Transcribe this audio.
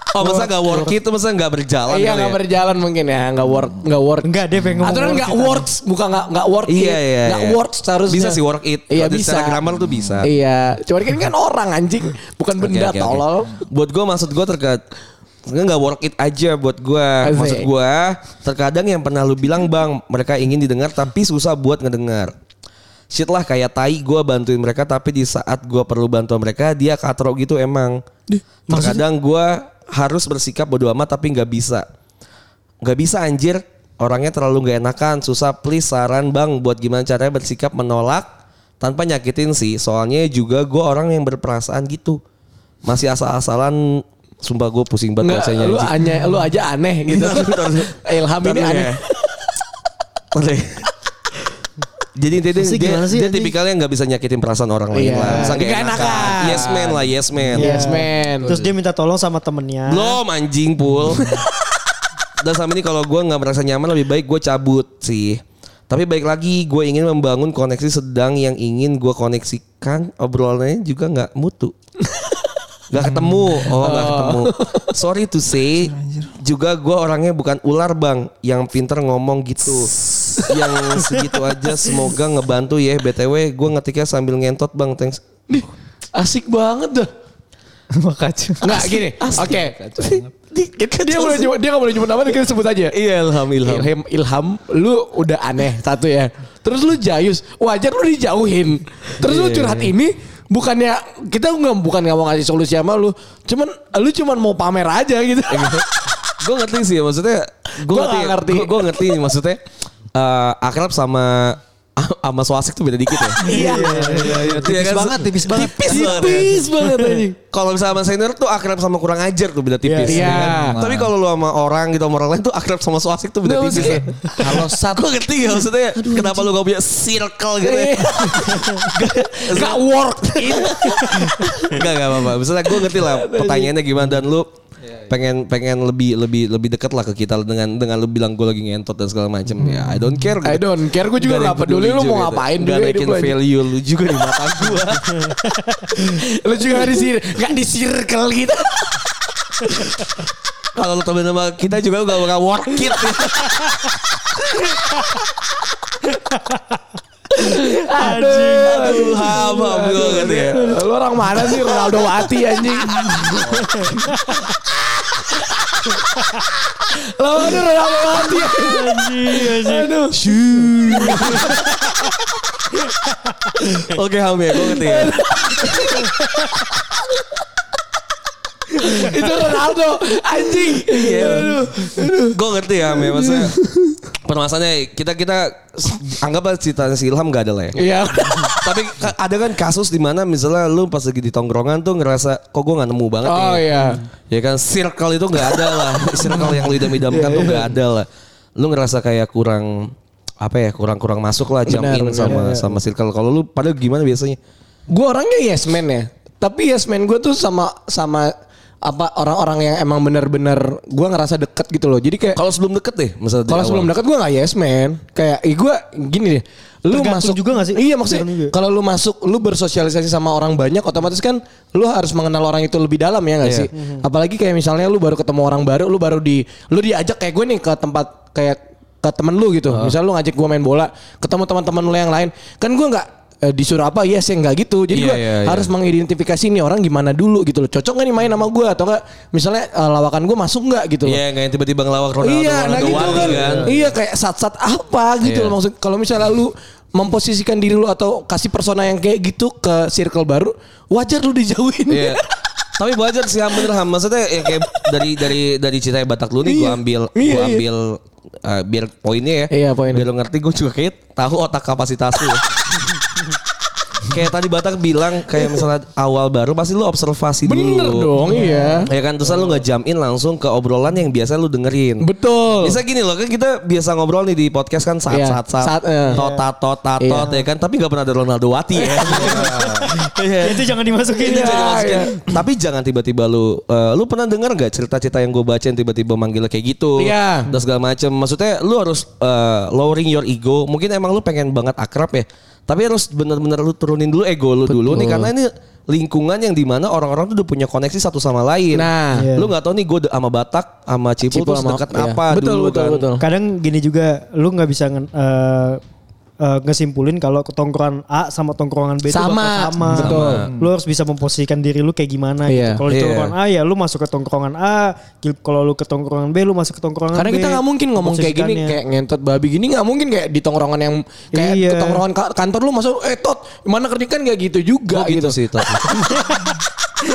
Oh masa nggak worth it, masa nggak berjalan? Iya kali nggak ya? berjalan mungkin ya, nggak work, nggak work. Enggak, dia pengen ngomong Aturan work nggak it aja. works, bukan nggak nggak work. kan. Iya, it. iya, Nggak iya. works harusnya. Bisa sih work it. Iya Kalau bisa. secara grammar tuh bisa. Iya, cuman kan kan orang anjing, bukan Oke, benda oke, oke. tolol. Buat gue maksud gue terkait Sebenernya gak work it aja buat gue Asik. Maksud gue Terkadang yang pernah lu bilang bang Mereka ingin didengar tapi susah buat ngedengar Shit lah kayak tai gue bantuin mereka Tapi di saat gue perlu bantuan mereka Dia katro gitu emang Terkadang gue harus bersikap bodo amat Tapi gak bisa Gak bisa anjir Orangnya terlalu gak enakan Susah please saran bang Buat gimana caranya bersikap menolak Tanpa nyakitin sih Soalnya juga gue orang yang berperasaan gitu Masih asal-asalan Sumpah gue pusing banget Nggak, bahasanya lu anjing. hanya lu aja aneh gitu. Ilham ini Ntar dulu aneh. ya. Ntar deh. Jadi intinya Sih, dia, gimana sih dia anjing? tipikalnya nggak bisa nyakitin perasaan orang Iya. lain lah. Masa nggak Nggak enakan. enakan. Yes man lah, yes man. Iya. Yes man. Terus dia minta tolong sama temennya. Belum anjing pul. Dan sama ini kalau gue nggak merasa nyaman lebih baik gue cabut sih. Tapi baik lagi gue ingin membangun koneksi sedang yang ingin gue koneksikan obrolannya juga nggak mutu. Gak ketemu, oh gak ketemu. Sorry to say, juga gue orangnya bukan ular bang, yang pinter ngomong gitu. yang segitu aja, semoga ngebantu ya. BTW gue ngetiknya sambil ngentot bang, thanks. Dih, asik banget dah. Makasih. Nggak gini. Oke. Itu dia boleh nyebut dia nggak boleh nyebut nama kita sebut aja. Iya ilham, ilham. Ilham, Ilham, lu udah aneh satu ya. Terus lu jayus, wajar lu dijauhin. Terus lu curhat ini bukannya kita nggak bukan nggak mau ngasih solusi sama lu, cuman lu cuman mau pamer aja gitu. gue ngerti sih maksudnya gue Gua ngerti nggak ngerti. gue ngerti nih, maksudnya eh akrab sama sama swasik tuh beda dikit ya Iya. tipis banget, tipis banget. Iya kan? tipis banget, Tipis banget anjing. kalau misalnya sama senior tuh akrab sama kurang ajar tuh beda tipis Iya. ya kan? tapi kalau lu sama orang gitu sama orang lain tuh akrab sama swasik tuh beda Nggak, tipis maksudnya- kalau satu gue ngerti ya maksudnya kenapa lu gak punya circle gitu ya Gak work. Enggak enggak apa-apa. Maksudnya gue ngerti lah pertanyaannya gimana dan lu pengen pengen lebih lebih lebih dekat lah ke kita dengan dengan lu bilang gue lagi ngentot dan segala macam ya I don't care I don't care, gua juga nggak peduli lu gitu. mau ngapain gak juga naikin hidup lu aja. value lu juga di mata gue lu juga gak di sini, gak di circle gitu. kalau lu temen sama kita juga lu gak bakal work it Anjing. aduh ham ham gue gitu ya Lu orang mana sih Ronaldo Wati anjing? Lo ini Ronaldo Wati. Anjing, anjing. Aduh. oke ham ya gue ngerti ya Itu Ronaldo anjing. Aduh. gue Iya. ngerti ya ham ya maksudnya permasalahannya kita kita anggap aja cerita si Ilham gak ada lah ya Iya. Tapi ka- ada kan kasus di mana misalnya lu pas lagi di tongkrongan tuh ngerasa kok gue nggak nemu banget ya. Oh iya. Ya kan circle itu nggak ada lah. circle yang lu idam-idamkan Iya, tuh nggak ada lah. Lu ngerasa kayak kurang apa ya kurang kurang masuk lah jam Benar, Iya, in benar. sama sama circle. Kalau lu pada gimana biasanya? Gue orangnya yes man ya. Tapi yes man gue tuh sama sama apa orang-orang yang emang bener-bener gue ngerasa deket gitu loh. Jadi kayak Kalau sebelum deket deh, misalnya Kalau sebelum dekat gue gak yes man. Kayak eh, gue gini deh. Lu Tergantung masuk juga nggak sih? Iya maksudnya Tergantung juga. kalau lu masuk lu bersosialisasi sama orang banyak otomatis kan lu harus mengenal orang itu lebih dalam ya gak Iya. sih? Mhm. Apalagi kayak misalnya lu baru ketemu orang baru, lu baru di lu diajak kayak gue nih ke tempat kayak ke temen lu gitu. Misalnya lu ngajak gue main bola, ketemu teman-teman lu yang lain. Kan gue nggak eh, disuruh apa yes ya nggak gitu jadi Iya, gue iya, iya. harus mengidentifikasi nih orang gimana dulu gitu loh cocok gak nih main sama gue atau enggak misalnya eh, lawakan gue masuk nggak gitu loh Iya, nggak yang tiba-tiba ngelawak Ronaldo iya, nah Ronaldo gitu Wani kan. Iya kayak sat-sat apa gitu Iya. loh maksud. Kalau misalnya lu memposisikan diri lu atau kasih persona yang kayak gitu ke circle baru, wajar lu dijauhin. Iya. Tapi wajar sih Ham bener Ham. Maksudnya ya kayak dari dari dari cerita Batak lu nih gue Iya. ambil Iya, gue iya. ambil eh, biar poinnya ya. Iya, poinnya. Biar lu ngerti gue juga kayak tahu otak kapasitas lu. ya. kayak tadi Batak bilang kayak misalnya awal baru pasti lu observasi dulu. Bener dong, iya. Ya kan terus lu nggak jump in langsung ke obrolan yang biasa lu dengerin. Betul. Bisa gini loh kan kita biasa ngobrol nih di podcast kan saat Iya, saat saat, saat, eh. tota tota Iya. tot ya kan tapi nggak pernah ada Ronaldo Wati ya. Iya. itu jangan dimasukin Ini Iya, ya. jadi masukin. Tapi jangan tiba-tiba lu eh, lu pernah dengar nggak cerita-cerita yang gue baca yang tiba-tiba manggil kayak gitu. Iya. Dan segala macem. Maksudnya lu harus eh, lowering your ego. Mungkin emang lu pengen banget akrab ya. Tapi harus bener-bener lu turunin dulu ego lu dulu nih karena ini lingkungan yang dimana orang-orang tuh udah punya koneksi satu sama lain. Nah. Iya. lu nggak tahu nih gue sama Batak, sama Cipul Cipul, terus sama- deket iya. apa Betul, dulu betul, kan. betul. Kadang gini juga lu nggak bisa nge- eh, eh, ngesimpulin kalau ketongkrongan A sama tongkrongan B itu Sama. bakal sama. Betul. Lu harus bisa memposisikan diri lu kayak gimana Iya. gitu. Kalau di Iya. tongkrongan A ya lu masuk ke tongkrongan A, Ki- kalau lu ke tongkrongan B lu masuk ke tongkrongan Karena B. kita nggak mungkin ngomong kayak gini Posisikannya. kayak ngentot babi gini nggak mungkin kayak di tongkrongan yang kayak Iya. ke tongkrongan ka- kantor lu masuk eh tot mana kerja kan gak gitu juga Gua gitu. gitu sih. Tot.